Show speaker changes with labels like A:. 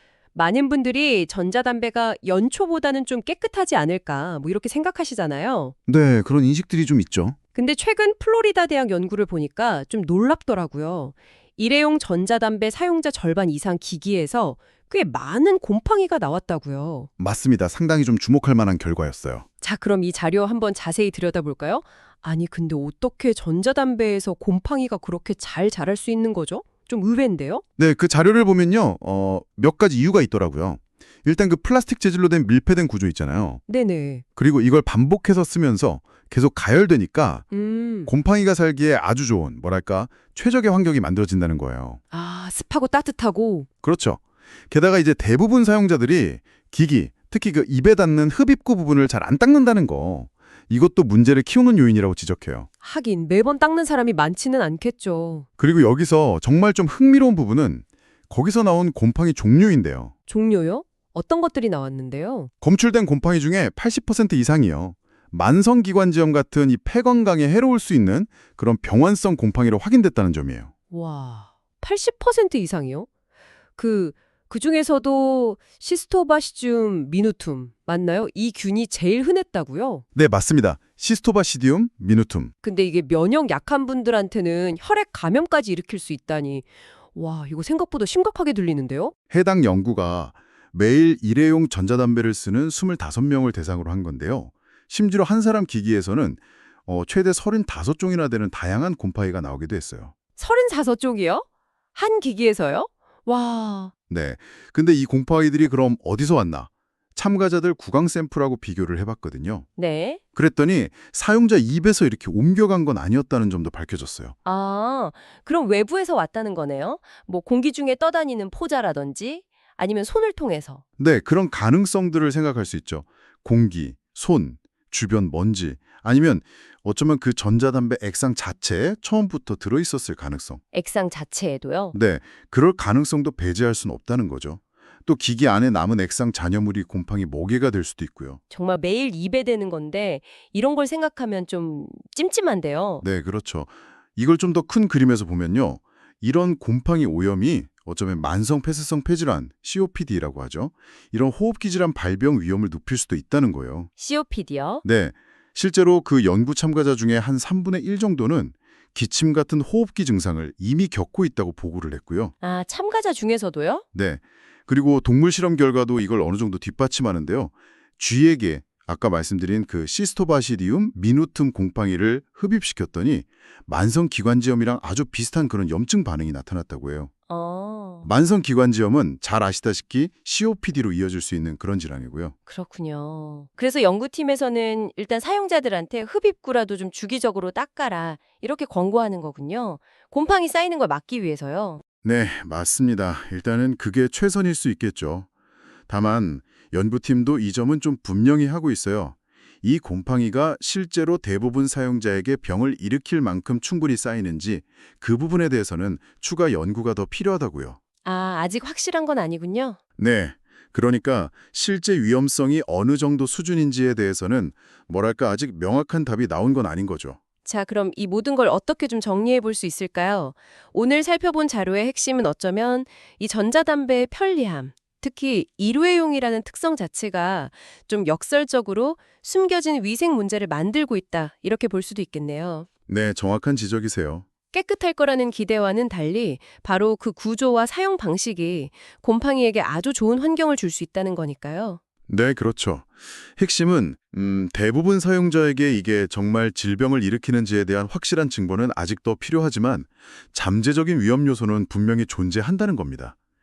A: 많은 분들이 전자담배가 연초보다는 좀 깨끗하지 않을까 뭐 이렇게 생각하시잖아요.
B: 네, 그런 인식들이 좀 있죠.
A: 근데 최근 플로리다 대학 연구를 보니까 좀 놀랍더라고요. 일회용 전자담배 사용자 절반 이상 기기에서 꽤 많은 곰팡이가 나왔다고요.
B: 맞습니다. 상당히 좀 주목할 만한 결과였어요.
A: 자, 그럼 이 자료 한번 자세히 들여다볼까요? 아니, 근데 어떻게 전자담배에서 곰팡이가 그렇게 잘 자랄 수 있는 거죠? 좀 의외인데요?
B: 네, 그 자료를 보면요. 어, 몇 가지 이유가 있더라고요. 일단 그 플라스틱 재질로 된 밀폐된 구조 있잖아요.
A: 네네.
B: 그리고 이걸 반복해서 쓰면서 계속 가열되니까
A: 음,
B: 곰팡이가 살기에 아주 좋은, 뭐랄까, 최적의 환경이 만들어진다는 거예요.
A: 아, 습하고 따뜻하고.
B: 그렇죠. 게다가 이제 대부분 사용자들이 기기, 특히 그 입에 닿는 흡입구 부분을 잘 안 닦는다는 거. 이것도 문제를 키우는 요인이라고 지적해요.
A: 하긴 매번 닦는 사람이 많지는 않겠죠.
B: 그리고 여기서 정말 좀 흥미로운 부분은 거기서 나온 곰팡이 종류인데요.
A: 종류요? 어떤 것들이 나왔는데요?
B: 검출된 곰팡이 중에 80% 이상이요. 만성기관지염 같은 이 폐 건강에 해로울 수 있는 그런 병원성 곰팡이로 확인됐다는 점이에요.
A: 와, 80% 이상이요? 그, 그 중에서도 시스토바시듐 미누툼, 맞나요? 이 균이 제일 흔했다고요?
B: 네, 맞습니다. 시스토바시디움 미누툼.
A: 근데 이게 면역 약한 분들한테는 혈액 감염까지 일으킬 수 있다니. 와, 이거 생각보다 심각하게 들리는데요?
B: 해당 연구가 매일 일회용 전자담배를 쓰는 25명을 대상으로 한 건데요. 심지어 한 사람 기기에서는 어, 최대 35종이나 되는 다양한 곰팡이가 나오기도 했어요.
A: 35쪽이요? 한 기기에서요? 와,
B: 네. 근데 이 곰팡이들이 그럼 어디서 왔나? 참가자들 구강 샘플하고 비교를 해봤거든요.
A: 네.
B: 그랬더니 사용자 입에서 이렇게 옮겨간 건 아니었다는 점도 밝혀졌어요.
A: 아, 그럼 외부에서 왔다는 거네요? 뭐 공기 중에 떠다니는 포자라든지 아니면 손을 통해서.
B: 네, 그런 가능성들을 생각할 수 있죠. 공기, 손, 주변 먼지, 아니면 어쩌면 그 전자담배 액상 자체에 처음부터 들어있었을 가능성.
A: 액상 자체에도요?
B: 네, 그럴 가능성도 배제할 수는 없다는 거죠. 또 기기 안에 남은 액상 잔여물이 곰팡이 모계가 될 수도 있고요.
A: 정말 매일 입에 대는 건데 이런 걸 생각하면 좀 찜찜한데요.
B: 네, 그렇죠. 이걸 좀 더 큰 그림에서 보면요. 이런 곰팡이 오염이 어쩌면 만성 폐쇄성 폐질환, COPD라고 하죠. 이런 호흡기 질환 발병 위험을 높일 수도 있다는 거예요.
A: COPD요?
B: 네, 실제로 그 연구 참가자 중에 한 3분의 1 정도는 기침 같은 호흡기 증상을 이미 겪고 있다고 보고를 했고요.
A: 아, 참가자 중에서도요?
B: 네, 그리고 동물 실험 결과도 이걸 어느 정도 뒷받침하는데요. 쥐에게 아까 말씀드린 그 시스토바시디움 미누툼 곰팡이를 흡입시켰더니 만성 기관지염이랑 아주 비슷한 그런 염증 반응이 나타났다고 해요.
A: 어,
B: 만성 기관지염은 잘 아시다시피 COPD로 이어질 수 있는 그런 질환이고요.
A: 그렇군요. 그래서 연구팀에서는 일단 사용자들한테 흡입구라도 좀 주기적으로 닦아라 이렇게 권고하는 거군요. 곰팡이 쌓이는 걸 막기 위해서요.
B: 네, 맞습니다. 일단은 그게 최선일 수 있겠죠. 다만 연구팀도 이 점은 좀 분명히 하고 있어요. 이 곰팡이가 실제로 대부분 사용자에게 병을 일으킬 만큼 충분히 쌓이는지 그 부분에 대해서는 추가 연구가 더 필요하다고요.
A: 아, 아직 확실한 건 아니군요.
B: 네. 그러니까 실제 위험성이 어느 정도 수준인지에 대해서는 뭐랄까 아직 명확한 답이 나온 건 아닌 거죠.
A: 자, 그럼 이 모든 걸 어떻게 좀 정리해 볼 수 있을까요? 오늘 살펴본 자료의 핵심은 어쩌면 이 전자담배의 편리함, 특히 일회용이라는 특성 자체가 좀 역설적으로 숨겨진 위생 문제를 만들고 있다. 이렇게 볼 수도 있겠네요.
B: 네, 정확한 지적이세요.
A: 깨끗할 거라는 기대와는 달리 바로 그 구조와 사용 방식이 곰팡이에게 아주 좋은 환경을 줄 수 있다는 거니까요.
B: 네, 그렇죠. 핵심은 음, 대부분 사용자에게 이게 정말 질병을 일으키는지에 대한 확실한 증거는 아직도 필요하지만 잠재적인 위험 요소는 분명히 존재한다는 겁니다.